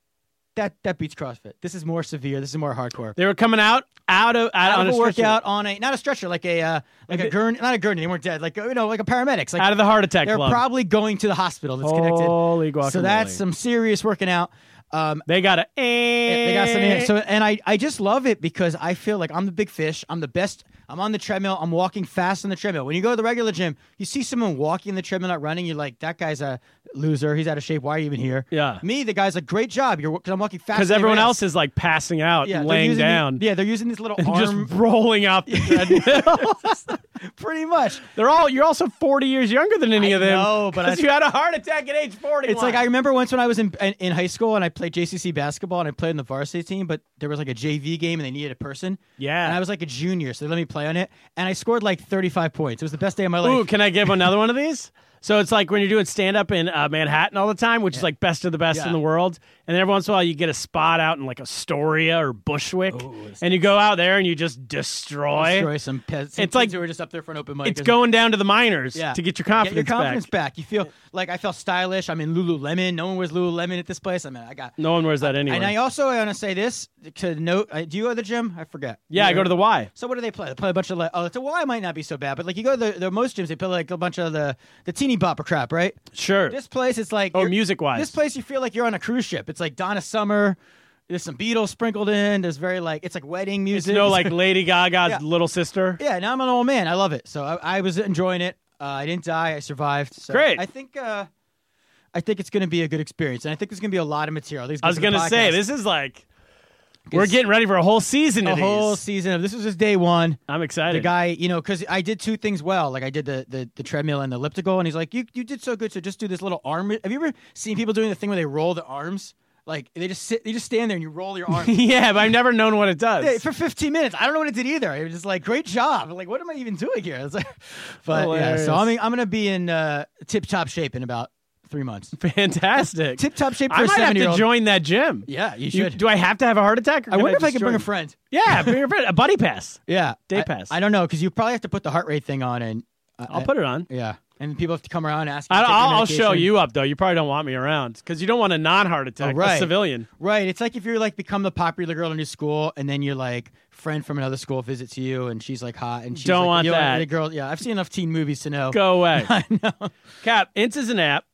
that that beats CrossFit. This is more severe. This is more hardcore. they were coming out out of out, Out on of a stretcher. workout on a not a stretcher, like a uh, like a gurney, not a gurney. They weren't dead, like you know, like a paramedics, like out of the heart attack They're club. probably going to the hospital that's connected. Holy So guacamole. that's some serious working out. Um, they got a. yeah, they got some eh. So and I, I just love it because I feel like I'm the big fish. I'm the best. I'm on the treadmill. I'm walking fast on the treadmill. When you go to the regular gym, you see someone walking the treadmill, not running. You're like, that guy's a loser. He's out of shape. Why are you even here? Yeah. Me, the guy's like, great job. You're because I'm walking fast. because everyone else is like passing out, and laying down, yeah, they're using these little and arm. just rolling off the treadmill. pretty much. They're all. You're also 40 years younger than any I of them. know, but I- 'cause you had a heart attack at age 40. It's like I remember once when I was in, in in high school and I played JCC basketball and I played in the varsity team, but there was like a JV game and they needed a person. Yeah. and I was like a junior, so they let me play on it, and I scored like 35 points. It was the best day of my life. Ooh, can I give another one of these? So it's like when you're doing stand up in uh, Manhattan all the time, which is like best of the best Yeah. in the world. And every once in a while, you get a spot out in like Astoria or Bushwick, and you go out there and you just destroy. Destroy some pets. Some It's like- kids who were just up there for an open mic. It's There's- going down to the minors Yeah. to get your Get your confidence, confidence back. back. You feel like I felt stylish. I'm in Lululemon. No one wears Lululemon at this place. I mean, I got. No one wears that anyway. And I also I want to say this to note. I- Do you go to the gym? I forget. yeah, I You're- go to the Y. So what do they play? They play a bunch of like oh, it's a Y might not be so bad, but like you go to the, the most gyms, they play like a bunch of the the teeny bopper crap, right? Sure. This place, it's like Oh, you're- music-wise. This place, you feel like you're on a cruise ship. It's like Donna Summer. There's some Beatles sprinkled in. There's very like it's like wedding it's music. no like Lady Gaga's Yeah. little sister. yeah. Now I'm an old man. I love it. So I, I was enjoying it. Uh, I didn't die. I survived. So Great. I think. uh I think it's going to be a good experience, and I think there's going to be a lot of material. I think it's I was good for gonna the say podcast. this is like we're getting ready for a whole season a of whole these. season of this is just day one. I'm excited. the guy, you know, because I did two things well. Like I did the, the the treadmill and the elliptical, and he's like, "You you did so good, so just do this little arm." Have you ever seen people doing the thing where they roll the arms? Like they just sit, they just stand there and you roll your arms yeah, but I've never known what it does. Yeah, for 15 minutes. I don't know what it did either. It was just like, "Great job!" Like, what am I even doing here? It's like, but yeah, Hilarious. so I mean, I'm gonna be in uh, tip top shape in about three months. Fantastic. Tip top shape for I a might seven have year to old. join that gym. yeah, you You- should. do I have to have a heart attack? Or I can wonder if I just could bring join? a friend. Yeah, bring a friend. A buddy pass. Yeah, Day I- pass. I, don't know because you probably have to put the heart rate thing on, and I- I'll I- put it on. Yeah, and people have to come around and ask. you I, to take your I'll, I'll show medication. you up though. You probably don't want me around because you don't want a non-heart attack, Oh, right. a civilian. Right, it's like if you're like become the popular girl in your school, and then your like friend from another school visits you, and she's like hot, and she's Don't like, want "You know what, that. The girl, yeah, I've seen enough teen movies to know. Go away. I know Cap, Ints is an app.